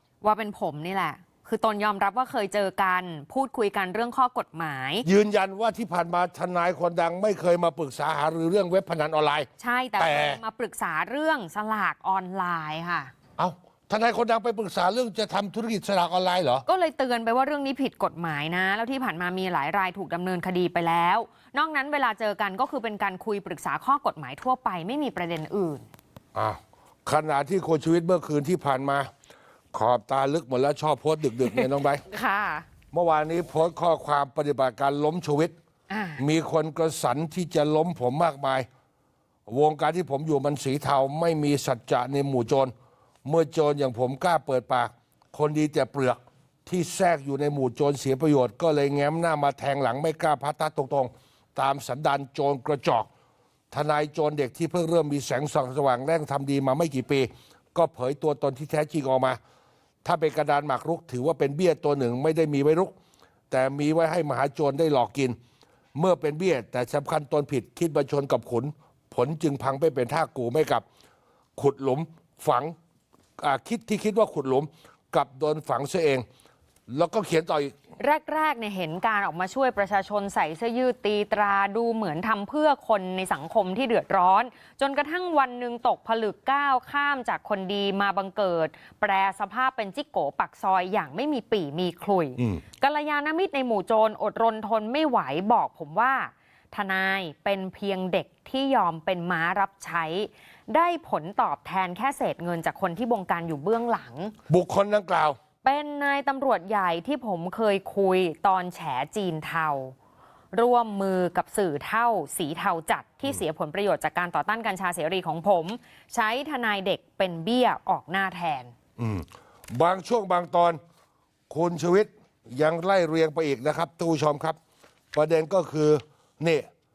ว่าเป็นผมนี่แหละ คือตนยอมรับว่าเคยเจอกัน พูดคุยกันเรื่องข้อกฎหมาย ยืนยันว่าที่ผ่านมาทนายคนดังไม่เคยมาปรึกษาหารือเรื่องเว็บพนันออนไลน์ ใช่แต่แต่ เคยมาปรึกษาเรื่องสลากออนไลน์ค่ะ เอาทนายคนดังไปปรึกษาเรื่องจะทำธุรกิจสลากออนไลน์เหรอ ก็เลยเตือนไปว่าเรื่องนี้ผิดกฎหมายนะ แล้วที่ผ่านมามีหลายรายถูกดำเนินคดีไปแล้ว นอกนั้นเวลาเจอกันก็คือเป็นการคุยปรึกษาข้อกฎหมายทั่วไปไม่มีประเด็นอื่น อ้าวขณะที่คนชีวิตเมื่อคืนที่ผ่านมา ขอบตาลึกหมดแล้วชอบโพสต์ดึกๆเนี่ยน้องใบร์ทค่ะ เมื่อวานนี้โพสต์ข้อความปฏิบัติการล้มชีวิต อ่า มีคนกระสันที่จะล้มผมมากมาย วงการที่ผมอยู่มันสีเทาไม่มีสัจจะในหมู่โจร เมื่อโจรอย่างผมกล้าเปิดปาก คนดีแต่เปลือกที่แทรกอยู่ในหมู่โจรเสียประโยชน์ก็เลยแง้มหน้ามาแทงหลังไม่กล้าพัดทัดตรงๆ ตามสันดานโจรกระจอก ทนายโจรเด็กที่เพิ่งเริ่มมีแสงส่องสว่างแรงทำดีมาไม่กี่ปี ก็เผยตัวตนที่แท้จริงออกมา ถ้าเป็นกระดานหมากรุก ถือว่าเป็นเบี้ยตัวหนึ่งไม่ได้มีไว้รุก แต่มีไว้ให้มหาโจรได้หลอกกิน เมื่อเป็นเบี้ยแต่สำคัญตนผิดคิดบัญชนกับขุน ผลจึงพังไปเป็นท่ากูไม่กลับ ขุดหลุมฝังคิดที่คิดว่าขุดหลุมกลับโดนฝังซะเอง แล้วก็เขียนต่ออีก แรกๆเนี่ยเห็นการออกมาช่วยประชาชนใส่เสื้อยืดตีตราดูเหมือนทำเพื่อคนในสังคมที่เดือดร้อน จนกระทั่งวันหนึ่งตกผลึกก้าวข้ามจากคนดีมาบังเกิด แปรสภาพเป็นจิกโกปักซอยอย่างไม่มีปีมีคลุยอืม กัลยาณมิตรในหมู่โจรอดรนทนไม่ไหวบอกผมว่า ทนายเป็นเพียงเด็กที่ยอมเป็นม้ารับใช้ ได้ผลตอบแทนแค่เศษเงินจากคนที่บงการอยู่เบื้องหลัง บุคคลดังกล่าว เป็นนายตำรวจใหญ่ที่ผมเคยคุยตอนแฉจีนเทา ร่วมมือกับสื่อเท่า สีเทาจัดที่เสียผลประโยชน์จากการต่อต้านกัญชาเสรีของผม ใช้ทนายเด็กเป็นเบี้ยออกหน้าแทน บางช่วงบางตอนคุณชวิตยังไล่เรียงไปอีกนะครับท่านผู้ชมครับ ประเด็นก็คือนี่